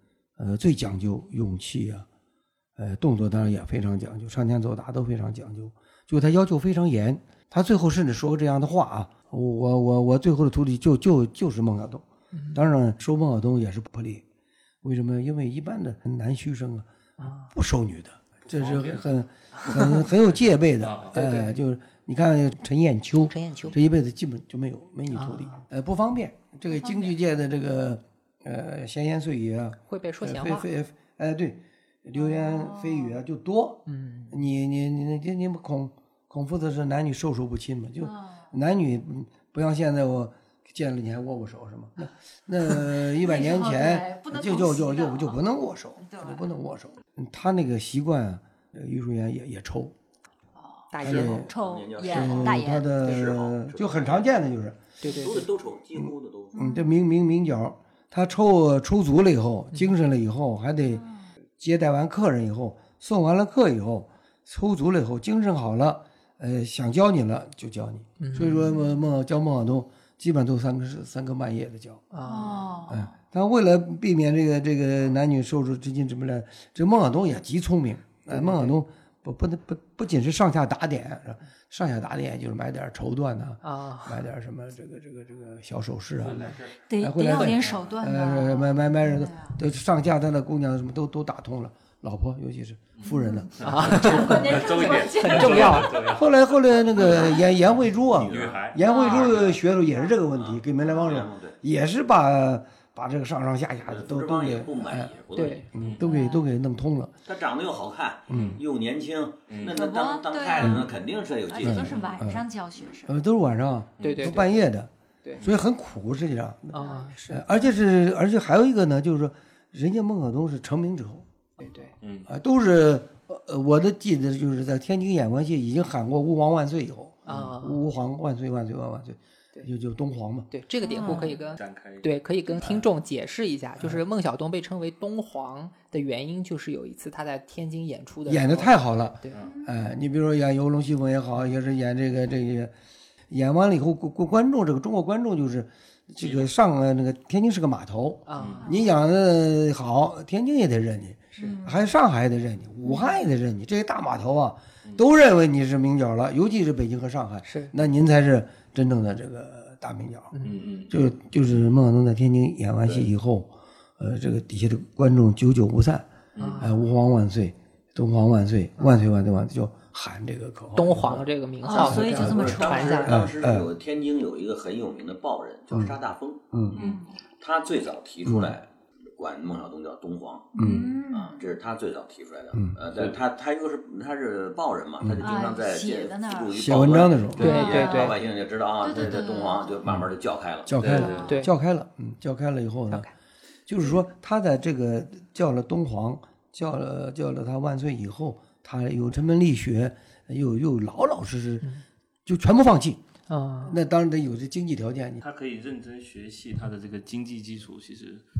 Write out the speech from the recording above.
呃最讲究勇气啊，呃动作当然也非常讲究，上前走打都非常讲究，就他要求非常严。他最后甚至说过这样的话啊，我我我我最后的徒弟就就就是孟小冬，当然收孟小冬也是不利，为什么？因为一般的男学生啊，不收女的，这是很很很有戒备的。对对哎，就是你看陈砚秋，陈砚秋这一辈子基本就没有美女徒弟，呃，不方便。这个京剧界的这个呃闲言碎语啊，会被说闲呃话。非非呃对，流言蜚语啊就多。嗯，你你你你你们孔孔夫子是男女授受不亲嘛，就男女嗯不像现在我见了你还握握手是吗？那那一百年前不能就同就席就就的就不能握手，对就不能握手。嗯他那个习惯啊，呃于淑媛也也抽，大哎爷，抽年年烟嗯大他烟，哦是好的就很常见的就是，对对都是对，都抽，几乎的都抽。嗯，这明明明角，他抽呃抽足了以后，精神了以后，还得接待完客人以后，送完了客以后，抽足了以后，精神好了，呃，想教你了就教你。所以说孟孟教孟小冬，基本上都三个三更半夜的教。啊，哦，哎，但为了避免这个这个男女授受之间之不了，这孟小冬也极聪明。哎，孟小冬不不能不不仅是上下打点，是吧上下打点就是买点绸缎呐、啊，买点什么这个这个这个小首饰啊，得哎得回来要会点手哎段 呃，买的，买对买人啊都上下单的姑娘什么都都打通了，老婆尤其是夫人呢。周一点，很重要。重要。后来后来那个严严慧珠啊，女孩啊嗯严慧珠学的也是这个问题，给梅兰芳说对，也是把把这个上上下下的冯都志都邦也给不满哎意，不乐意对。嗯都给都给弄通了。她长得又好看，嗯，又年轻，那那可不当当对太太那肯定啊是有而劲且都的。是晚上教学生，呃，都是晚上，对对都对半夜的，对所以很苦，实际上。啊、是呃而且是，而且还有一个呢，就是说，人家孟小冬是成名之后对对啊、都是呃，我的记得就是在天津演完戏已经喊过“吾皇万岁”以后，啊、吾皇万岁万岁万万岁对，就就东皇嘛。对这个典故可以跟展开。对，可以跟听众解释一下，就是孟小冬被称为东皇的原因，就是有一次他在天津演出的演的的太好了。对，哎，你比如说演《游龙戏凤》也好，也是演这个这个，演完了以后，观观观众这个中国观众就是这个上了那个天津是个码头，啊，你演的好，天津也得认你，是还有上海也得认你，武汉也得认你，这些大码头啊，都认为你是名角了，尤其是北京和上海，嗯是那您才是真正的这个大名角。嗯就就是孟小冬在天津演完戏以后，呃，这个底下的观众久久不散，嗯哎，吾皇万岁，东皇万岁，万岁万岁万岁，就喊这个口号。东皇这个名号哦是所这以样的，就这么当时传下来当时有天津有一个很有名的报人叫沙大风，嗯嗯他最早提出来管孟小冬叫东皇嗯啊，这是他最早提出来的嗯。呃，但他他又是他是报人嘛，他就经常在啊写的那儿附注于写报文章的时候对对也对对老百姓就知道啊，对这对对这东皇就慢慢就叫开了，叫开对了，对叫开了，嗯，叫开了以后呢叫开，就是说他在这个叫了东皇，叫了叫了他万岁以后，他有陈文力学，又又老老实实，就全部放弃。嗯，那当然得有这经济条件，你他可以认真学习他的这个经济基础，其实